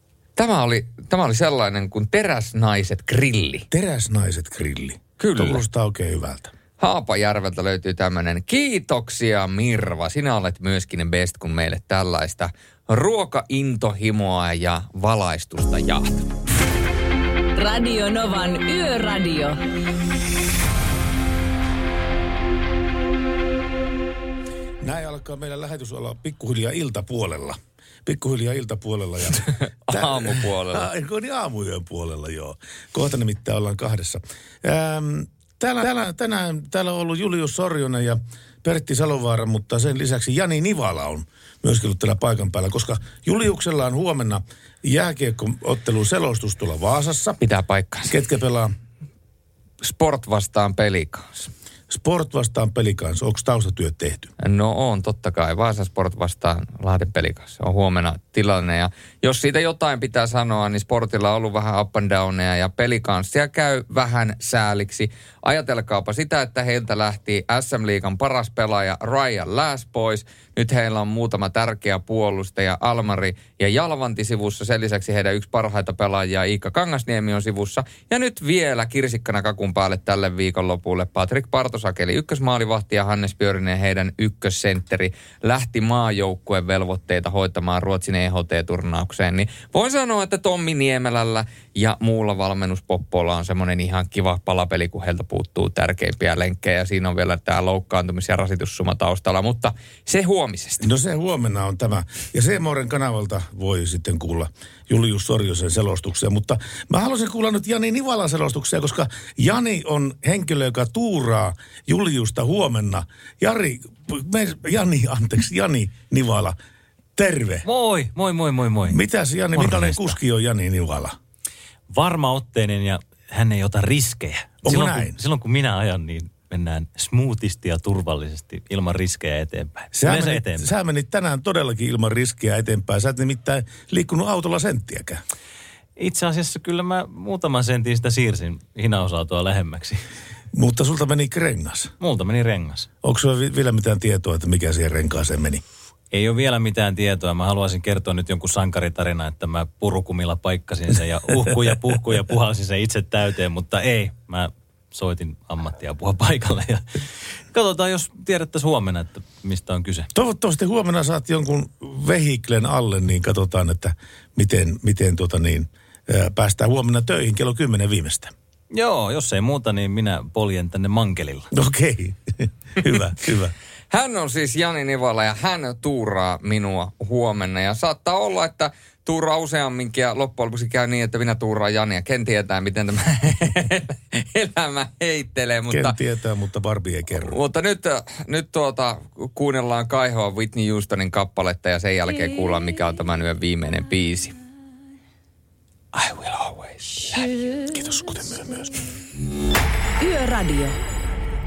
Tämä oli, tämä oli sellainen kuin teräsnaiset grilli. Teräsnaiset grilli. Kyllä. Kuulostaa oikein hyvältä. Haapajärveltä löytyy tämmöinen. Kiitoksia Mirva. Sinä olet myöskin best, kun meille tällaista ruokaintohimoa ja valaistusta jaat. Radio Novan Yöradio. Näin alkaa meidän lähetys olla pikkuhiljaa iltapuolella. Pikkuhiljaa iltapuolella ja... Aamupuolella. Eikö niin aamuyön puolella, joo. Kohta nimittäin ollaan kahdessa. Ähm, täällä, täällä, tänään täällä on ollut Julius Sorjonen ja Pertti Salovaara, mutta sen lisäksi Jani Nivala on myöskin ollut täällä paikan päällä, koska Juliuksella on huomenna jääkiekko-ottelun selostus tuolla Vaasassa. Pitää paikkaansa. Ketkä pelaa? Sport vastaan pelikanssa. Sport vastaan pelikanssa. Onko taustatyöt tehty? No on, totta kai. Vaasa Sport vastaan Lahden pelikanssa. On huomenna tilanne. Ja jos siitä jotain pitää sanoa, niin Sportilla on ollut vähän up and downeja ja pelikanssia käy vähän sääliksi. Ajatelkaapa sitä, että heiltä lähti SM-liigan paras pelaaja Ryan Last pois. Nyt heillä on muutama tärkeä puolustaja, Almari ja Jalvanti sivussa. Sen lisäksi heidän yksi parhaita pelaajia, Iikka Kangasniemi on sivussa. Ja nyt vielä kirsikkana kakun päälle tälle viikonlopulle Patrick Partosakeli ykkösmaalivahti ja Hannes Pyörinen heidän ykkössentteri lähti maajoukkueen velvoitteita hoitamaan Ruotsin EHT-turnaukseen. Niin voin sanoa, että Tommi Niemelällä ja muulla valmennuspoppolla on semmoinen ihan kiva palapeli, kun heiltä puuttuu tärkeimpiä lenkkejä. Ja siinä on vielä tämä loukkaantumis- ja rasitussuma taustalla, mutta se huomisesta. No se huomenna on tämä. Ja Seemoren kanavalta voi sitten kuulla Julius Sorjosen selostuksia. Mutta mä haluaisin kuulla nyt Jani Nivalan selostuksia, koska Jani on henkilö, joka tuuraa Juliusta huomenna. Jari, me, Jani, anteeksi, Jani Nivala, terve. Moi, moi, moi, moi, moi. Mitäs Jani, Morjesta. minkälainen kuski on Jani Nivala? Varmaotteinen ja hän ei ota riskejä. Onko silloin, näin? Kun, silloin kun minä ajan, niin mennään smoothisti ja turvallisesti ilman riskejä eteenpäin. Sä menit, eteenpäin. sä menit tänään todellakin ilman riskiä eteenpäin. Sä et nimittäin liikkunut autolla senttiäkään. Itse asiassa kyllä mä muutaman sentin sitä siirsin hinaosautua lähemmäksi. Mutta sulta meni rengas. Multa meni rengas. Onko sulla vi- vielä mitään tietoa, että mikä siihen renkaaseen meni? Ei ole vielä mitään tietoa. Mä haluaisin kertoa nyt jonkun sankaritarina, että mä purukumilla paikkasin sen ja uhku ja puhku ja puhalsin sen itse täyteen, mutta ei. Mä soitin ammattiapua paikalle ja katsotaan, jos tiedettäisiin huomenna, että mistä on kyse. Toivottavasti huomenna saat jonkun vehiklen alle, niin katsotaan, että miten, miten tuota niin, ää, päästään huomenna töihin kello 10 viimeistä. Joo, jos ei muuta, niin minä poljen tänne mankelilla. Okei, hyvä, hyvä. Hän on siis Jani Nivala ja hän tuuraa minua huomenna. Ja saattaa olla, että tuuraa useamminkin ja loppujen lopuksi käy niin, että minä tuuraan Jania. Ken tietää, miten tämä elämä heittelee. Mutta, Ken tietää, mutta Barbie ei kerro. mutta nyt, nyt tuota, kuunnellaan kaihoa Whitney Houstonin kappaletta ja sen jälkeen kuullaan, mikä on tämän yön viimeinen biisi. I will always love you. Kiitos, kuten myö myös. Yöradio.